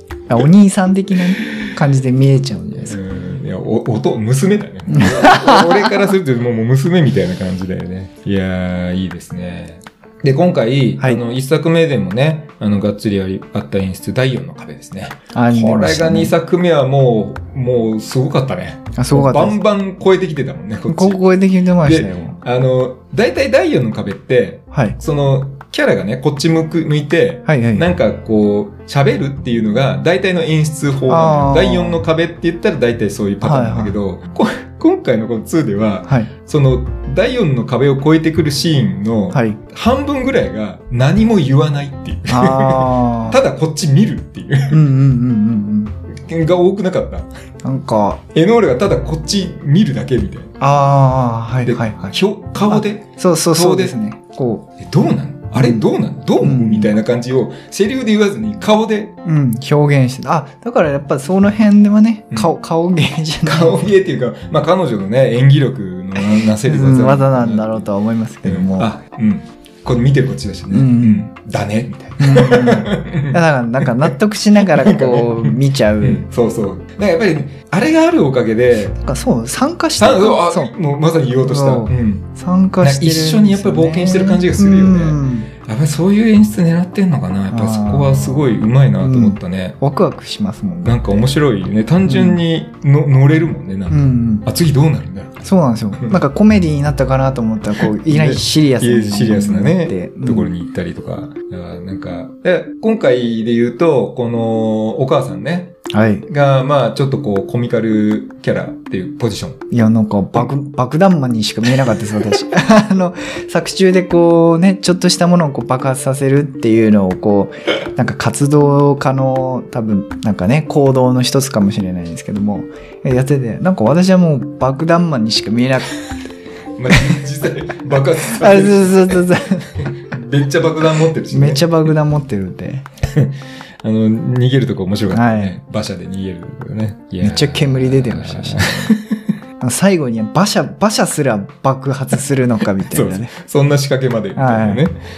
お兄さん的なね感じで見えちゃうんじゃないですか。うんいや、お、おと、娘だ ね。俺からするともうもう娘みたいな感じだよね。いやー、いいですね。で、今回、はいあの、一作目でもね、あの、がっつりありあった演出、第4の壁ですね。あこれが2二作目はもう、もう、すごかったね。あ、すごかったバでンバン超えてきてたもんね、こっす。ち。ここ超えてきてましたよ。あの、大体第4の壁って、はい。その、キャラがね、こっち向く、向いて、はいはい。なんかこう喋るっていうのが大体の演出法なあーのよ第4の壁って言ったら大体そういうパターンなんだけど、こ今回のこの2でははい。その第4の壁を越えてくるシーンのはい。半分ぐらいが何も言わないっていう。あただこっち見るっていうあ。うんうんうんうんうん。が多くなかった。なんか、エノールがただこっち見るだけみたいな。ああ、はいで、はいはい。表顔で、そうそうそそううでですすね。こえどうなんあれうんどうなんどう思ううんみたいな感じを、セリフで言わずに顔でう、うん、表現してた。あ、だからやっぱその辺ではねうん、顔、顔芸じゃない。顔見えっていうか、まあ彼女のね、演技力のななせるうん技なんだろうとは思いますけうどんも。あ、うん。これ見てるこっちだしね。うんうんだね、みたいな。うんうんうんいやだから、なんか納得しながらこう、見ちゃう。うんそうそう。だからやっぱり、あれがあるおかげで、なんかそう、参加してさる。あそう。もうまさに言おうとした。そううん参加してるんですよ一緒ね、にやっぱり冒険してる感じがするよねうんやっぱりそういう演出狙ってんのかな。やっぱりそこはすごいうまいなと思ったね。ワクワクしますもんねなんか面白いね。単純にの、乗れるもんね。なんうか、んうんあ、次どうなるんだろう。そうなんですよなんかコメディになったかなと思ったらこういきなりシリアスいなやシリアスなね、ところにに行ったりとか。あーなんか、で今回で言うと、このお母さんね、はいが、まあ、ちょっとこう、コミカルキャラっていうポジション。いやなんか爆爆弾魔にしか見えなかったです私あの作中でこうねちょっとしたものをこう爆発させるっていうのをこうなんか活動家の多分なんかね行動の一つかもしれないですけどもやっててなんか私はもう爆弾魔にしか見えなくてまあ、実際、爆発あされる。そうそうそうそうめっちゃ爆弾持ってるし、ね。 めっちゃ爆弾持ってるって。あの、逃げるとこ面白かったね。はい馬車で逃げるとこね。いやーめっちゃ煙出てましたし。 最後に馬車、馬車すら爆発するのかみたいなね。そんな仕掛けまでみたいなね。